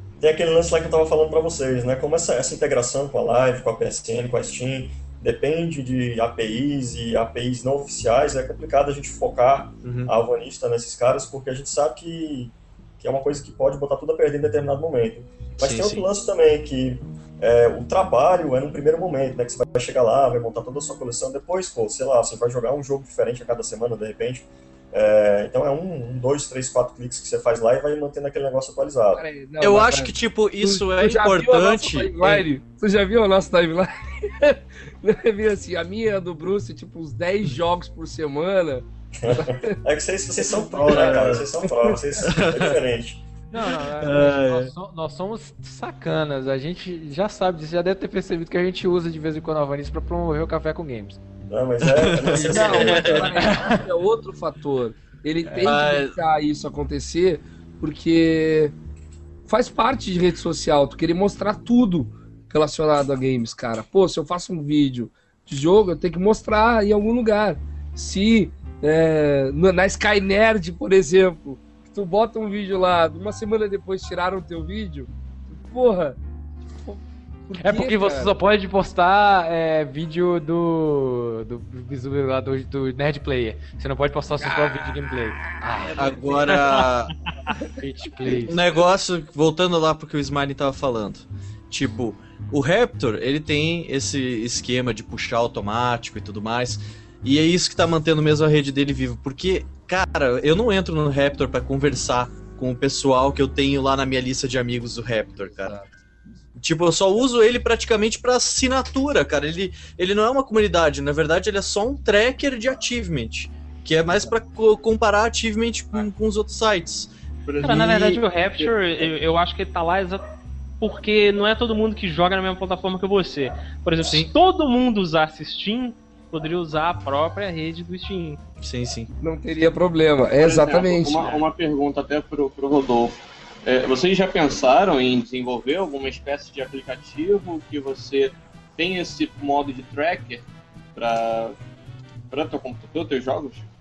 Tem aquele lance lá que eu tava falando pra vocês, né? Como essa, essa integração com a Live, com a PSN, com a Steam, depende de APIs e APIs não oficiais, é complicado a gente focar Uhum. a alvanista nesses caras, porque a gente sabe que, que é uma coisa que pode botar tudo a perder em determinado momento. Mas Sim, tem outro sim. lance também, que é, o trabalho é no primeiro momento, né? Que você vai chegar lá, vai montar toda a sua coleção, depois, pô, sei lá, você vai jogar um jogo diferente a cada semana, de repente. É, então é um, um, dois, três, quatro cliques que você faz lá e vai mantendo aquele negócio atualizado. Peraí, não, Eu mas, acho cara, que, tipo, isso tu- é tu já viu a importante. timeline? Tu já viu a nossa timeline? Eu vi assim, a minha a do Bruce, tipo, uns 10 jogos por semana. É que vocês, vocês são pró, né, cara? Vocês são pró, vocês é diferente. Não, não, é- É, nós, nós somos sacanas. A gente já sabe disso, já deve ter percebido que a gente usa de vez em quando a Vanice pra promover o café com games. Não, mas é, é Não, é outro fator. Ele tem que Mas- deixar isso acontecer porque faz parte de rede social, tu querer mostrar tudo relacionado a games, cara. Pô, se eu faço um vídeo de jogo, eu tenho que mostrar em algum lugar. Se é, na Sky Nerd, por exemplo, tu bota um vídeo lá, uma semana depois tiraram o teu vídeo, porra. por É quê, porque você cara? só pode postar é, vídeo do. do, do, lá do, do Nerd Player. Você não pode postar seu próprio vídeo de gameplay. Ah, Agora, o negócio, voltando lá pro que o Smiley tava falando. Tipo, o Raptor, ele tem esse esquema de puxar automático e tudo mais. E é isso que tá mantendo mesmo a rede dele viva. Porque, cara, eu não entro no Raptor para conversar com o pessoal que eu tenho lá na minha lista de amigos do Raptor, cara. Tipo, eu só uso ele praticamente pra assinatura, cara. Ele, ele não é uma comunidade, na verdade, ele é só um tracker de achievement. Que é mais pra co- comparar achievement com, com os outros sites. Cara, na verdade, o Rapture, eu, eu acho que ele tá lá porque não é todo mundo que joga na mesma plataforma que você. Por exemplo, se todo mundo usasse Steam, poderia usar a própria rede do Steam. Sim, sim. Não teria problema. É exatamente. exemplo, uma, uma pergunta até pro, pro Rodolfo. É, vocês já pensaram em desenvolver alguma espécie de aplicativo que você tem esse modo de tracker para para teu computador, teus jogos?